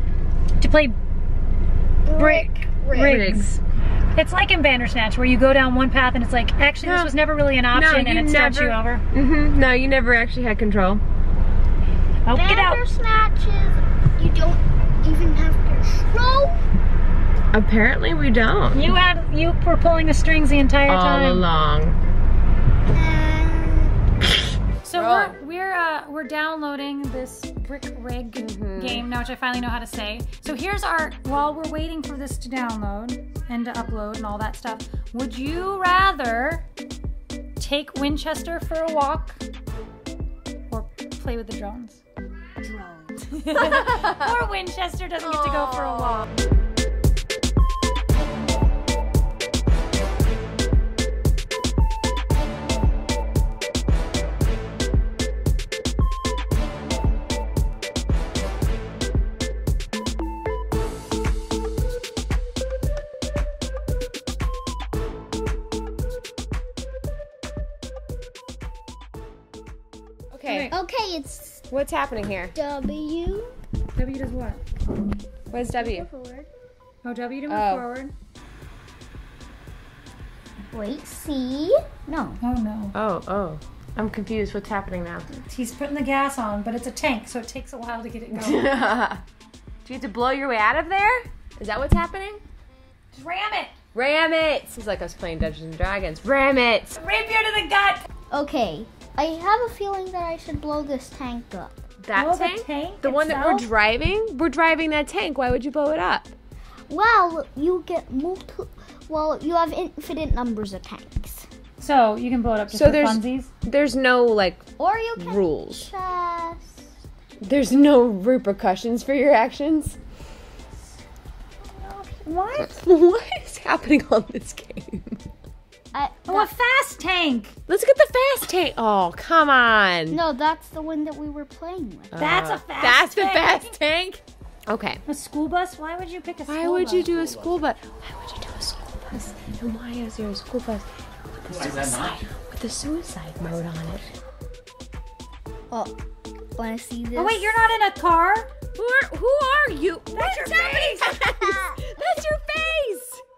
to play brick rigs. It's like in Bandersnatch where you go down one path and it's like, actually, this was never really an option you and it starts you over. Mm-hmm. No, you never actually had control. Oh, get out. Bandersnatches, you don't even have control. Apparently, we don't. You had you were pulling the strings the entire all time. along. So Wrong. we're we're uh, we're downloading this brick rig Mm-hmm. game now, which I finally know how to say. So here's our while we're waiting for this to download and to upload and all that stuff. Would you rather take Winchester for a walk or play with the drones? Drones. Poor Winchester doesn't get to go for a walk. What's happening here? W. W does what? What is W? Forward. Oh, W to move Oh. forward. Wait, C. No. Oh no. Oh, oh. I'm confused. What's happening now? He's putting the gas on, but it's a tank, so it takes a while to get it going. Do you have to blow your way out of there? Is that what's happening? Just ram it. Ram it! It's like us playing Dungeons and Dragons. Ram it! Rapier to the gut. Okay, I have a feeling that I should blow this tank up. That Blow the tank? tank The one that we're driving? We're driving that tank. Why would you blow it up? Well, you get multiple. Well, you have infinite numbers of tanks, So you can blow it up just So for there's- funsies. There's no like or you can rules. just. There's no repercussions for your actions. What? what is happening on this game? I, Oh, a fast tank. Let's get the fast tank. Oh, come on. no, that's the one that we were playing with. That's Uh, a fast That's the tank. fast tank. Okay. A school bus? Why would you pick a school bus? Why would bus? you do a school bus? Why would you do a school bus? And why is there a school bus with the suicide with the suicide mode on it? Oh, want to see this? Oh wait, you're not in a car? Who are who are you? That's your face.